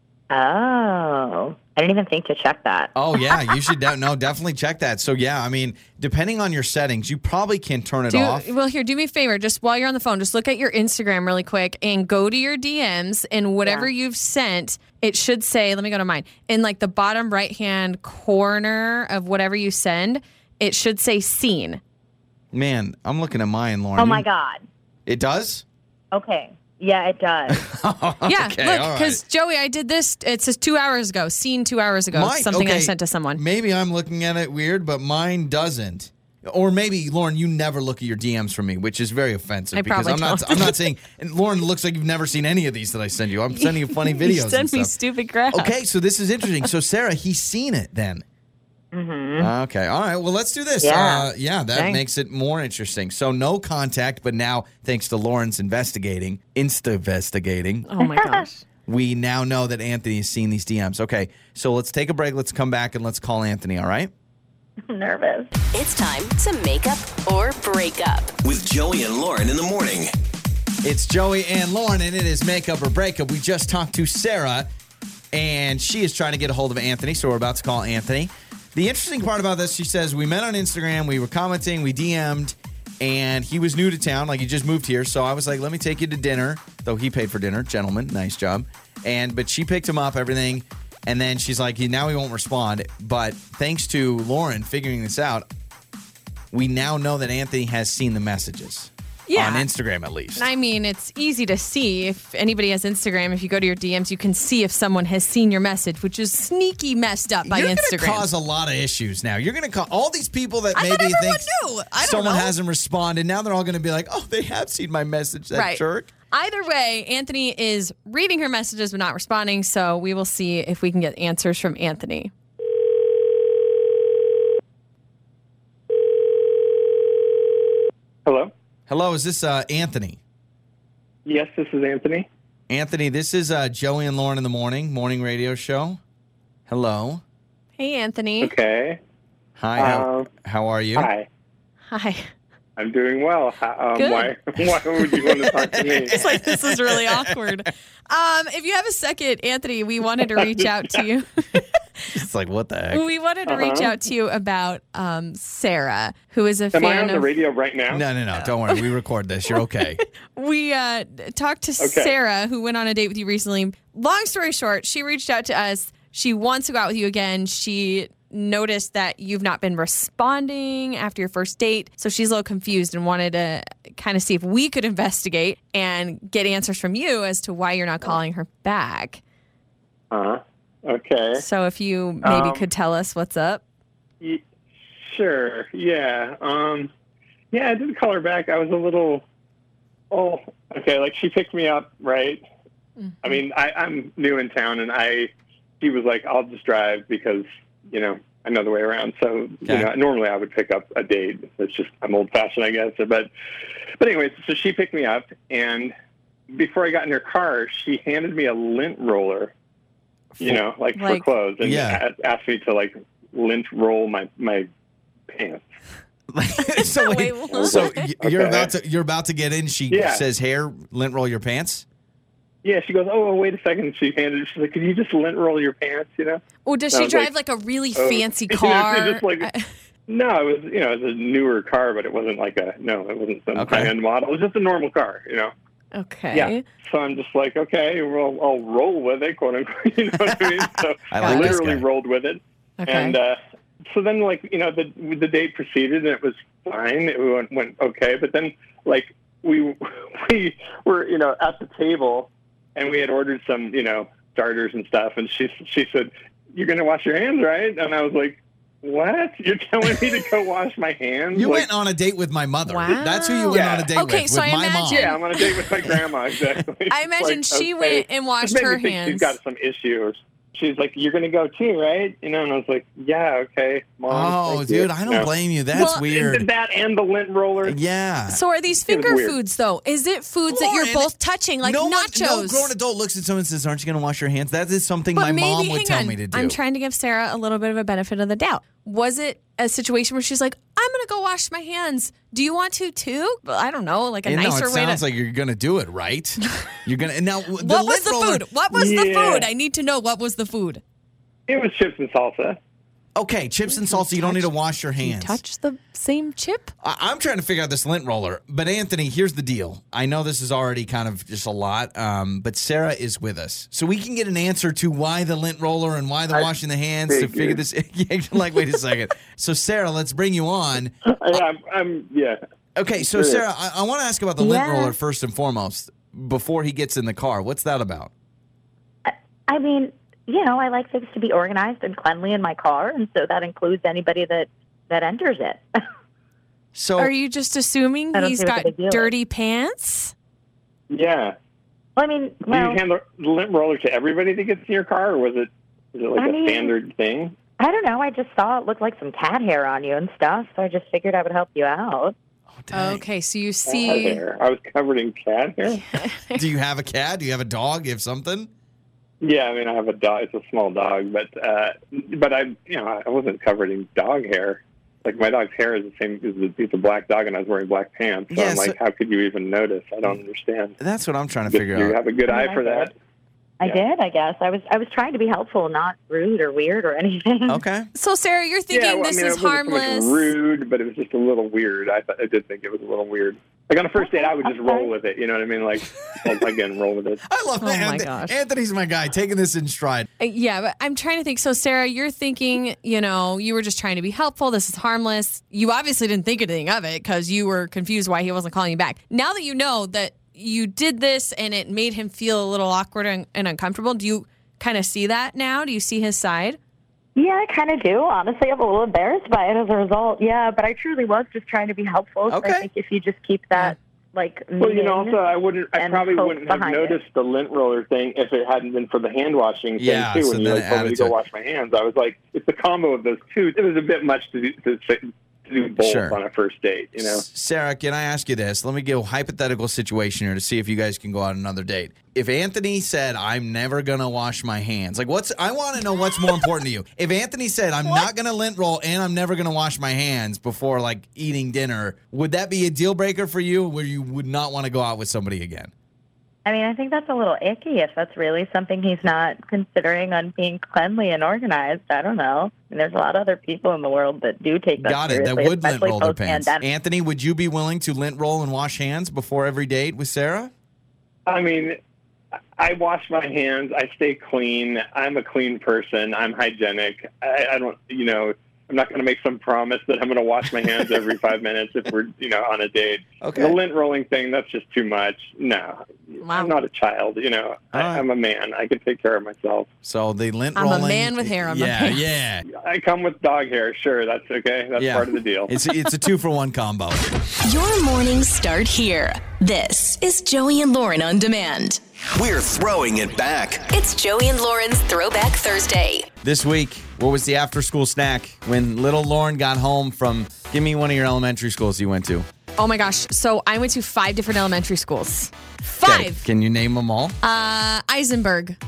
Oh, I didn't even think to check that. Oh yeah, you should de- no definitely check that. So yeah, I mean, depending on your settings, you probably can turn it do, off. Well, here, do me a favor. Just while you're on the phone, just look at your Instagram really quick and go to your DMs and whatever you've sent, it should say, let me go to mine. In like the bottom right hand corner of whatever you send, it should say seen. Man, I'm looking at mine, Lauren. Oh my You- Mm-hmm. God. It does? Okay. Yeah, it does. Yeah, Okay, all look, right. because Joey, I did this. It says two hours ago. Seen two hours ago. Mine- something I okay, sent to someone. Maybe I'm looking at it weird, but mine doesn't. Or maybe Lauren, you never look at your DMs from me, which is very offensive. I because probably I'm not. don't. I'm not saying. And Lauren it looks like you've never seen any of these that I send you. I'm sending you funny videos. you send and me stuff. stupid crap. Okay, so this is interesting. So Sarah, he's seen it then. Okay. All right. Well, let's do this. Mm-hmm. Yeah. Uh, yeah. That Thanks. makes it more interesting. So no contact, but now thanks to Lauren's investigating, insta investigating, Oh my gosh. we now know that Anthony has seen these DMs. Okay, so let's take a break. Let's come back and let's call Anthony. All right. I'm nervous. it's time to make up or break up? With Joey and Lauren in the morning. It's Joey and Lauren, and it is makeup or breakup. We just talked to Sarah, and she is trying to get a hold of Anthony. So we're about to call Anthony. The interesting part about this, she says, we met on Instagram, we were commenting, we DM'd, and he was new to town, like he just moved here. So I was like, let me take you to dinner. Though he paid for dinner, gentlemen, nice job. And but she picked him up, everything, and then she's like, now he won't respond. But thanks to Lauren figuring this out, we now know that Anthony has seen the messages. Yeah. On Instagram at least. I mean, it's easy to see if anybody has Instagram. If you go to your DMs, you can see if someone has seen your message, which is sneaky messed up by You're Instagram. gonna cause a lot of issues now. You're gonna cause all these people that I thought maybe everyone think knew. I don't someone know. hasn't responded. Now they're all gonna be like, "Oh, they have seen my message, that right. jerk." Either way, Anthony is reading her messages but not responding. So we will see if we can get answers from Anthony. Hello. Hello, is this uh, Anthony? Yes, this is Anthony. Anthony, this is uh, Joey and Lauren in the morning morning radio show. Hello. Hey, Anthony. Okay. Hi. how, Um, how are you? Hi. Hi. I'm doing well. How- Good. Um, why? Why would you want to talk to me? It's like this is really awkward. Um, if you have a second, Anthony, we wanted to reach out to you. It's like what the heck? we wanted to reach Uh-huh. out to you about um, Sarah, who is a Am fan I on of. the radio right now? No, no, no. Don't worry. We record this. You're okay. We uh, talked to Okay. Sarah, who went on a date with you recently. Long story short, she reached out to us. She wants to go out with you again. She noticed that you've not been responding after your first date. So she's a little confused and wanted to kind of see if we could investigate and get answers from you as to why you're Oh. not calling her back. Uh-huh. Okay. So if you maybe Um, could tell us what's up. Y- sure. Yeah. Um, yeah, I did call her back. I was a little. Oh, okay. Like she picked me up, right? I mean, I, I'm new in town, and I. She was like, "I'll just drive because you know I know the way around." So Okay. you know, normally I would pick up a date. It's just I'm old fashioned, I guess. But but anyway, so she picked me up, and before I got in her car, she handed me a lint roller you know, like, Like- for clothes, and Yeah. a- asked me to like lint roll my my pants. so Wait, wait, what? so y- you're Okay. about to you're about to get in. She Yeah. says, "Hair, lint roll your pants." Yeah, she goes, oh wait a second. She handed. She's like, could you just lint roll your pants? You know? Or Oh, does I she was drive like, like, a really oh, fancy you know, car? it's just like- I- No, it was you know it was a newer car, but it wasn't like a no, it wasn't some Okay. high end model. It was just a normal car, you know. okay. Yeah. So I'm just like, okay, well I'll roll with it, quote unquote. You know what I mean? So I like this literally guy. rolled with it. Okay. And uh, so then, like you know, the the date proceeded and it was fine. It went, went okay, but then like we we were you know at the table and we had ordered some you know starters and stuff, and she she said, "You're going to wash your hands, right?" And I was like, "What? You're telling me to go wash my hands?" You Like, went on a date with my mother. Wow. That's who you went Yeah. on a date Okay, with. so with I my mom. imagine- Yeah, I'm on a date with my grandma. Exactly. I imagine Like, she okay. went and washed It made her me think hands. She's got some issues. She's like, "You're going to go too, right?" You know, and I was like, "Yeah, okay, mom." Oh, thank dude, you." I don't No. blame you. That's Well, And weird. that and the lint roller. Yeah. So are these finger weird. foods though? Is it foods that Lauren, you're both touching, like no one- nachos? no grown adult looks at someone and says, "Aren't you going to wash your hands?" That is something but my maybe, mom hang would tell on. me to do. I'm trying to give Sarah a little bit of a benefit of the doubt. Was it a situation where she's like, "I'm gonna go wash my hands. Do you want to too?" Well, I don't know, like a You know, nicer it way to. sounds like you're going to do it, right? You're going to now. The what was lint the roller- food? What was the Yeah. food? I need to know what was the food. It was chips and salsa. Okay, chips and salsa. You don't need to wash your hands. Touch the same chip. I- I'm trying to figure out this lint roller. But Anthony, here's the deal. I know this is already kind of just a lot, um, but Sarah is with us, so we can get an answer to why the lint roller and why the washing the hands to figure figured. this. Yeah, you're like, wait a second. So Sarah, let's bring you on. I, Oh. I'm, I'm, yeah. Okay, so Sure. Sarah, I, I want to ask about the lint Yeah. roller first and foremost. Before he gets in the car, what's that about? I mean, you know, I like things to be organized and cleanly in my car, and so that includes anybody that that enters it. So Oh. Are you just assuming I don't he's see what got the big deal is. dirty pants? Yeah. well, I mean, Do you well, hand the the lint roller to everybody that gets in your car, or was it, is it like I a mean- standard thing? I don't know. I just saw it looked like some cat hair on you and stuff, so I just figured I would help you out. oh, Dang. Okay, so you Cat see. hair. I was covered in cat hair. do you have a cat? Do you have a dog? You have something? yeah, I mean, I have a dog. It's a small dog, but uh, but I, you know, I wasn't covered in dog hair. Like my dog's hair is the same. Is a, he's a black dog, and I was wearing black pants. So Yeah, I'm so- like, how could you even notice? I don't understand. That's what I'm trying to You figure out. have a good I eye like for that. it. I Yeah. did, I guess. I was I was trying to be helpful, not rude or weird or Oh, anything. Okay. So Sarah, you're thinking well, this I mean, is it wasn't so much harmless. rude, but it was just a little weird. I thought, I did think it was a little weird. Like on a first date, I would just roll with it. You know what I mean? Like well, again, roll with it. I love Oh that. my Anth- gosh. Anthony's my guy, taking this in stride. Uh, Yeah, but I'm trying to think. So, Sarah, you're thinking, you know, you were just trying to be helpful. This is harmless. You obviously didn't think anything of it because you were confused why he wasn't calling you back. Now that you know that you did this and it made him feel a little awkward and, and uncomfortable, do you kind of see that now? Do you see his side? Yeah, I kind of do. Honestly, I'm a little embarrassed by it as a result. Yeah, but I truly was just trying to be helpful. So Okay. I think if you just keep that like Well, you know, meeting- also, I wouldn't, I and probably hope wouldn't have behind it. noticed the lint roller thing if it hadn't been for the hand washing thing Yeah, too. so when you then like it told me added to go to it. wash my hands, I was like, it's the combo of those two. It was a bit much to do, to, say- to do both Sure. on a first date. You know, Sarah, can I ask you this? Let me give a hypothetical situation here to see if you guys can go on another date. If Anthony said, I'm never going to wash my hands, like what's, I want to know what's more important to you. If Anthony said, I'm not going to lint roll and I'm never going to wash my hands before like eating dinner, would that be a deal breaker for you where you would not want to go out with somebody again? I mean, I think that's a little icky if that's really something he's not considering on being cleanly and organized. I don't know. And there's a lot of other people in the world that do take that Got it. That seriously, would lint especially roll their pants. post-pandemic. Anthony, would you be willing to lint roll and wash hands before every date with Sarah? I mean, I- I wash my hands. I stay clean. I'm a clean person. I'm hygienic. I, I don't, you know, I'm not going to make some promise that I'm going to wash my hands every five minutes if we're, you know, on a date. Okay. The lint rolling thing, that's just too much. No, Wow. I'm not a child. You know, All right. I, I'm a man. I can take care of myself. So the lint I'm a rolling. man with hair on my yeah, pants. Yeah, I come with dog hair. Sure, that's okay. That's yeah. part of the deal. It's it's a two for one combo. Your mornings start here. This is Joey and Lauren on demand. We're throwing it back. It's Joey and Lauren's Throwback Thursday. This week, what was the after school snack when little Lauren got home from give me one of your elementary schools you went to? Oh my gosh. So I went to five different elementary schools. Five. Okay, Can you name them all? Uh, Eisenberg.